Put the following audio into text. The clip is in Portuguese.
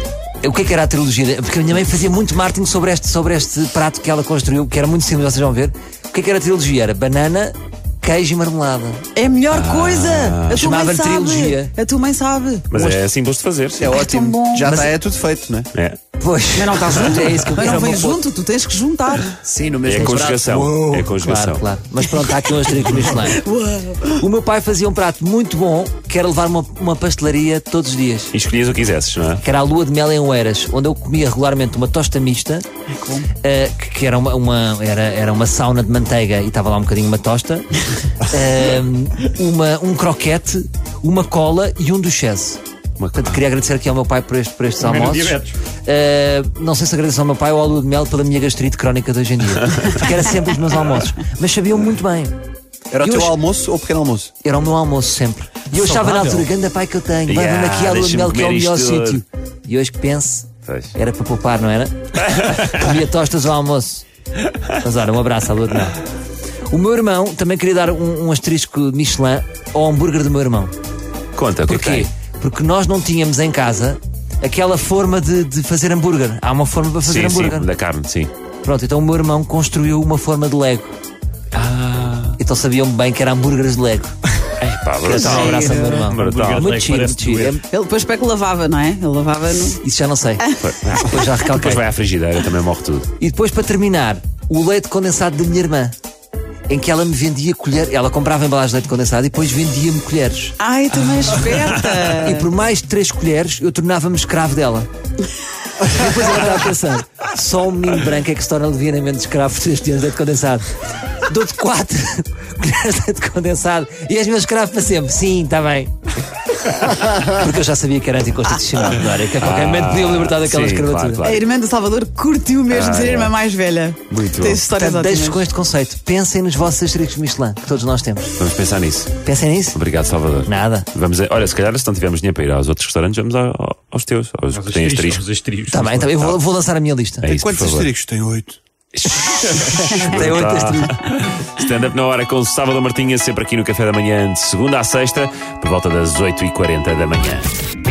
O que é que era a trilogia? Porque a minha mãe fazia muito marketing sobre este, sobre este prato que ela construiu, que era muito simples, vocês vão ver. O que é que era a trilogia? Era banana, queijo e marmelada. É a melhor coisa. A tua Chamava-lhe mãe sabe. trilogia. A tua mãe sabe. Mas é simples de fazer. É tão bom. ótimo. Já Mas- está, é tudo feito, não é? É. Pois. Mas não está junto. É isso que eu Mas quero. não vem Uma boa- junto, tu tens que juntar. Sim, no É mesmo a prato. conjugação. É a Claro, conjugação. claro. Mas pronto, há aqui um asterisco Michelin. O meu pai fazia um prato muito bom, que era levar uma, uma pastelaria todos os dias. E escolhias o que quisesses, não é? Que era a lua de mel em Oeiras, onde eu comia regularmente uma tosta mista, eh, que, que era, uma, uma- era, era uma sauna de manteiga e estava lá um bocadinho uma tosta, eh, uma, um croquete, uma cola e um duchesse. Uma- Portanto, queria agradecer aqui ao meu pai por, este, por estes Primeiro almoços. diabetes. Eh, não sei se agradeço ao meu pai ou à lua de mel pela minha gastrite crónica de hoje em dia, porque era sempre os meus almoços. Mas sabiam muito bem. Era o Eu teu ach- almoço ou pequeno almoço? Era o meu almoço sempre. E eu achava na Saudável. altura, ganda pai que eu tenho, vai Yeah, me aqui à lua de deixa-me mel que é o comer melhor isto sítio. tudo. E hoje que penso, Pois. era para poupar, não era? Comia tostas ao almoço. Mas ora, um abraço à lua de mel. O meu irmão também queria dar um, um asterisco Michelin ao hambúrguer do meu irmão. Conta, o que é que Porquê? tem? Porque nós não tínhamos em casa aquela forma de, de fazer hambúrguer. Há uma forma para fazer Sim, hambúrguer. sim, da carne, sim. Pronto, então o meu irmão construiu uma forma de Lego. Ah. Então sabiam bem que era hambúrgueres de Lego. É pá, Então, um brutal. abraço ao meu irmão. Brutal. Muito Lego giro, parece muito giro. doer. É- Ele depois pega que lavava, não é? Ele lavava no. Isso já não sei. Depois já recalquei. Depois vai à frigideira, também morre tudo. E depois, para terminar, o leite condensado da minha irmã. Em que ela me vendia colher, ela comprava embalagens de leite condensado e depois vendia-me colheres. Ai, tu és esperta. E por mais de três colheres eu tornava-me escravo dela. E depois ela estava a pensar: só um menino branco é que se torna levianamente escravo por três dias de leite condensado. Dou-te quatro colheres é de leite condensado e és meu escravo para sempre. Sim, está bem. Porque eu já sabia que era anticonstitucional, claro, é que a qualquer momento podia libertar daquela sim, escravatura. claro, claro. A irmã do Salvador curtiu mesmo ser a irmã mais velha. Muito bom. Tens histórias Portanto, deixo-vos com ótimas. este conceito. Pensem nos vossos asteriscos Michelin, que todos nós temos. Vamos pensar nisso. Pensem nisso? Obrigado, Salvador. Nada. Vamos a- olha, se calhar se não tivermos dinheiro para ir aos outros restaurantes, vamos ao- ao- aos teus, aos que têm asterisco. Os asteriscos. Tá bem, tá bem. Eu vou, vou lançar a minha lista. É isso, por Quantos favor. asteriscos? Tem oito. Tem oito asteriscos. Stand-up na hora com o Sábado Martinha, sempre aqui no Café da Manhã, de segunda à sexta, por volta das 8h40 da manhã.